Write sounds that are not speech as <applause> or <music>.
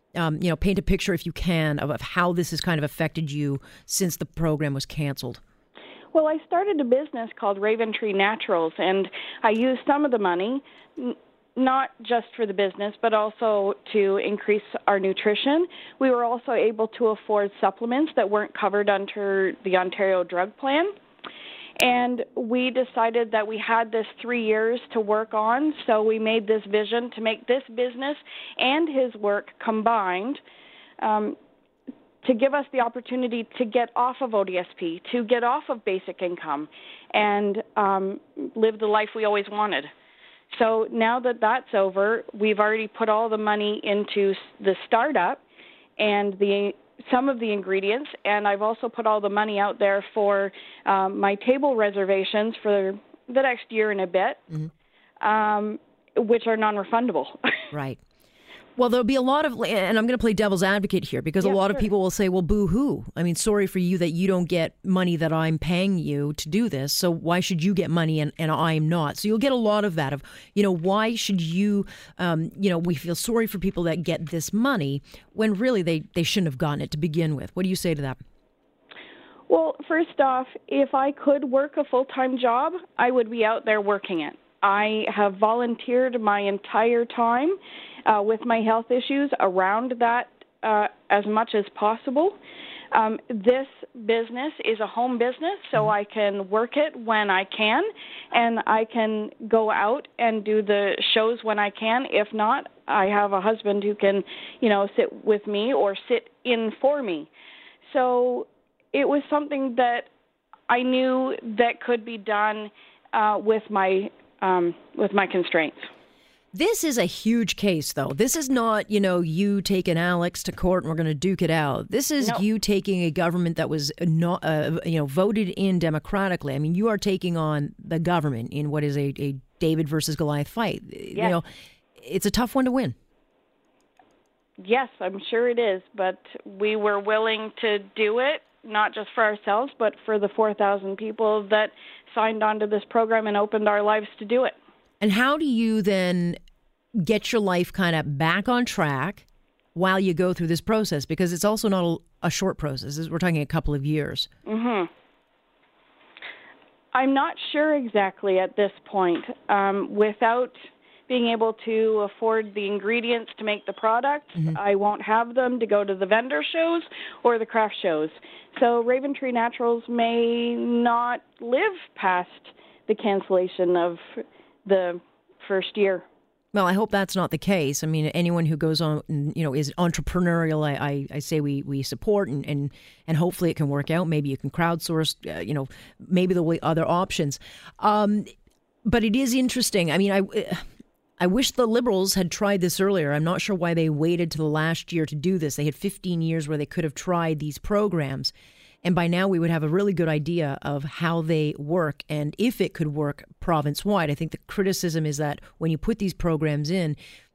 Um, you know, paint a picture if you can of, of how this has kind of affected you since the program was canceled. Well, I started a business called Raven Tree Naturals, and I used some of the money not just for the business, but also to increase our nutrition. We were also able to afford supplements that weren't covered under the Ontario Drug Plan. And we decided that we had this three years to work on, so we made this vision to make this business and his work combined um, to give us the opportunity to get off of ODSP, to get off of basic income, and um, live the life we always wanted. So now that that's over, we've already put all the money into the startup and the some of the ingredients, and I've also put all the money out there for um, my table reservations for the next year and a bit, mm-hmm. um, which are non-refundable. <laughs> right. Well, there'll be a lot of, and I'm going to play devil's advocate here because Yeah, a lot sure. of people will say, well, boo hoo. I mean, sorry for you that you don't get money that I'm paying you to do this. So why should you get money and, and I'm not? So you'll get a lot of that of, you know, why should you, um, you know, we feel sorry for people that get this money when really they, they shouldn't have gotten it to begin with. What do you say to that? Well, first off, if I could work a full time job, I would be out there working it. I have volunteered my entire time uh, with my health issues around that uh, as much as possible. Um, this business is a home business, so I can work it when I can, and I can go out and do the shows when I can. If not, I have a husband who can, you know, sit with me or sit in for me. So it was something that I knew that could be done uh, with my um, with my constraints. This is a huge case, though. This is not, you know, you taking Alex to court and we're going to duke it out. This is No. you taking a government that was not, uh, you know, voted in democratically. I mean, you are taking on the government in what is a, a David versus Goliath fight. You know, it's a tough one to win. Yes, I'm sure it is, but we were willing to do it, not just for ourselves, but for the 4,000 people that signed on to this program and opened our lives to do it. And how do you then get your life kind of back on track while you go through this process? Because it's also not a, a short process. We're talking a couple of years. I'm not sure exactly at this point. Um, without being able to afford the ingredients to make the product, I won't have them to go to the vendor shows or the craft shows. So Raven Tree Naturals may not live past the cancellation of the first year. Well, I hope that's not the case. I mean, anyone who goes on, you know, is entrepreneurial, I, I, I say we, we support and, and, and hopefully it can work out. Maybe you can crowdsource, uh, you know, maybe there'll be other options. Um, but it is interesting. I mean, I, I wish the Liberals had tried this earlier. I'm not sure why they waited to the last year to do this. They had 15 years where they could have tried these programs. And by now, we would have a really good idea of how they work and if it could work province wide. I think the criticism is that when you put these programs in,